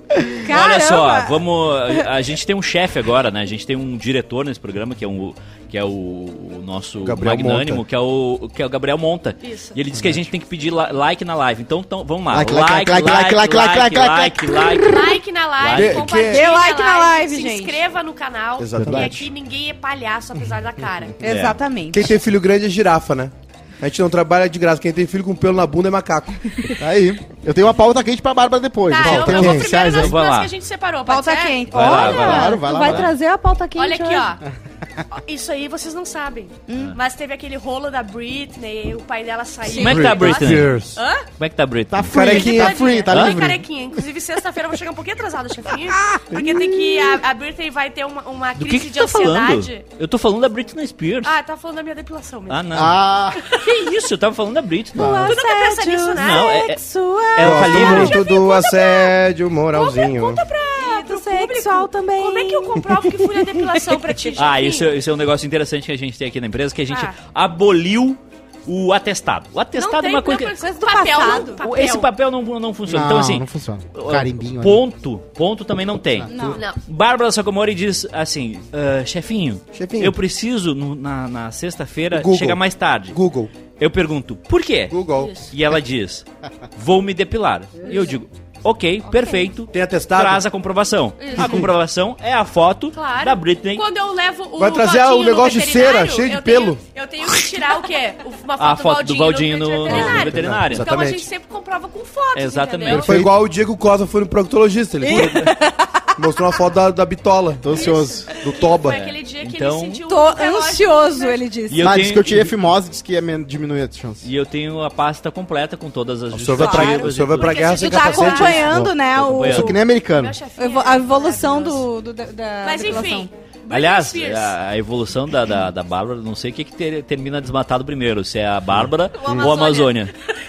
Caramba. Olha só, vamos. A, a gente tem um chefe agora, né? A gente tem um diretor nesse programa que é um que é o, o nosso Gabriel magnânimo, Monta. que é o que é o Gabriel Monta. Isso. E ele disse que a gente tem que pedir la- like na live. Então, então, vamos lá. Like, like, like, like, like, like, like, like, like, like. Like na live, Like. compartilha Dê a like na live, se gente. inscreva no canal. Exatamente. E aqui ninguém é palhaço, apesar da cara. Exatamente. Quem tem filho grande é girafa, né? A gente não trabalha de graça. Quem tem filho com pelo na bunda é macaco. Tá Aí. Eu tenho uma pauta quente pra Bárbara depois. Tá, Ó, eu, tem eu uns vou iniciais primeiro aí. nas Vai duas lá. que a gente separou, pode Pauta ser? quente. Vai lá, Olha, vai lá. Claro, vai tu lá, vai vai lá. trazer a pauta quente Olha aqui, hoje. ó. Isso aí vocês não sabem. Hum. Mas teve aquele rolo da Britney, o pai dela saiu. Como é que tá a Britney? Spears. Hã? Como é que tá, Britney? Tá free, Carequinha. tá free, tá Oi, livre. é carequinha. Inclusive, sexta-feira eu vou chegar um pouquinho atrasada, chefinha. Porque tem que. A, a Britney vai ter uma, uma Do que, crise que de tu tá falando? ansiedade. Eu tô falando da Britney Spears. Ah, tá falando da minha depilação mesmo. Ah, não. Ah, Que isso? Eu tava falando da Britney. Tu nunca pensa Assédio nisso, né? Não, é- é- sexual. Ela tá Gosto livre. muito do assédio moralzinho. Conta pra, pro sexual público. também. Como é que eu comprovo que fui na depilação pra ti, Ah, chefinha? isso, isso é um negócio interessante que a gente tem aqui na empresa, que a gente Ah. aboliu o atestado. O Não atestado tem, é uma coisa não, que... coisa do Papel, papel, não. não, papel. Esse papel não, não funciona. Não, então, assim... não funciona. o- Carimbinho ali. Ponto. Ponto também não tem. Não, não. Bárbara Sacomori diz assim, "Ah, chefinho, Chefinho. eu preciso no- na, na sexta-feira Google. chegar mais tarde. Google. Eu pergunto, por quê? Google. E ela diz, vou me depilar. E eu digo, ok, perfeito. Tem atestado? Traz a comprovação. A comprovação é a foto Claro. da Britney. Quando eu levo o Vai trazer Valdinho o negócio no de cera, veterinário, cheio de eu tenho- pelo. eu tenho que tirar o quê? Uma foto, Ah, A foto do Valdinho no, no veterinário. veterinário. Exatamente. Então a gente sempre comprova com fotos, Exatamente. entendeu? Foi igual o Diego Costa foi no proctologista. Ele né? mostrou uma foto da, da bitola, tô ansioso. do toba. Foi aquele dia que Então- ele sentiu Tô o relógio, ansioso, né? ele disse. E eu Mas tenho- um disse que eu tirei é fimose, disse que ia men- diminuir a chance. E eu tenho a pasta completa com todas as O senhor vai pra, justificativas o e senhor vai pra tudo. guerra Tu sem tá capacete. acompanhando, né, Tô o, acompanhando. Sou que nem americano. Meu chefinho evo- é a evolução maravilhoso. do, do- da, da Mas depilação. enfim, Britney Aliás, Spears. a a evolução da, da, da Bárbara, não sei o que, que ter- termina desmatado primeiro, se é a Bárbara Ou a ou a Amazônia.